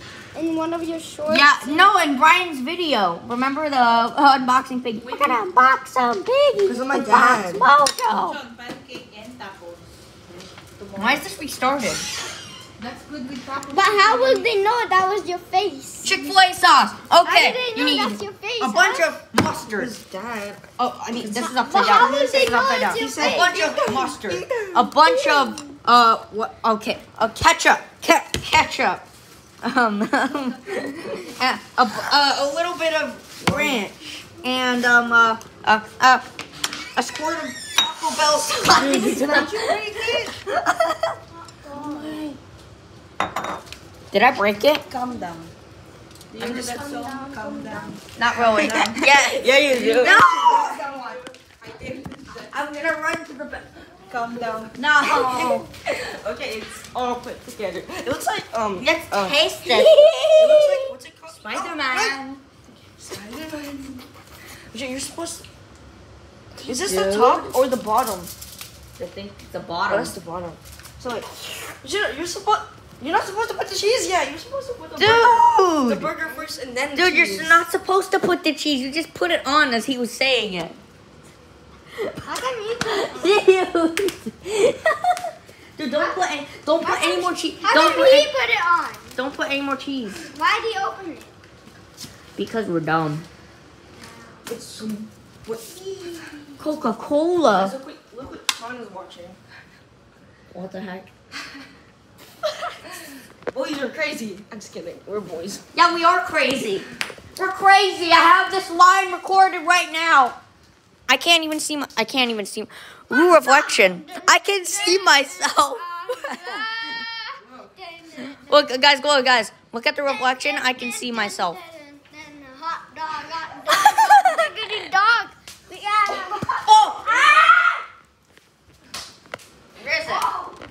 in one of your shorts? Yeah, no, in Brian's video. Remember the uh, unboxing pig? We're gonna unbox some piggy. Because of my dad. Mojo. John, pancake and tacos. Why is this restarted? That's good with tacos. But how would they know that was your face? Chick Fil A sauce. How Okay, did they you need that's your face? a bunch of mustard. His dad. Oh, I mean, this is But upside how down. would This they is know upside it's down. your A bunch of mustard. A bunch of uh, what? Okay, a ketchup. Ke- ketchup. Um, a, a, a, a little bit of ranch and um uh, uh, uh a squirt of Taco Bell sauce. Did I break it? Calm down. Do you I'm just- that song? Calm down. Not really. yeah. Yeah, you do. No. I did. I'm gonna run to the back. Calm down. No. Okay, it's all put together. It looks like um. Let's uh, taste It it. looks like what's it called? Spider-Man. Spider-Man. You're you're supposed. Is this the top or the bottom? I think the Oh, bottom. that's the bottom. So like, you're, you're supposed. You're not supposed to put the cheese yet. You're supposed to put the burger, the burger first and then the cheese. Dude, cheese. you're not supposed to put the cheese. You just put it on as he was saying it. How come you put it on? Dude. Dude, don't put any, don't put any more cheese. How Don't put any, put it on? don't put any more cheese. Why did he open it? Because we're dumb. It's so. What? Coca-Cola. Look look what Sean is watching. What the heck? Boys are crazy. I'm just kidding. We're boys. Yeah, we are crazy. We're crazy. I have this line recorded right now. I can't even see my, I can't even see Ooh, reflection. I can see myself. Look, guys, go, guys. Look at the reflection. I can see myself. Hot dog, hot dog. Diggity dog. We got Oh! Where is it?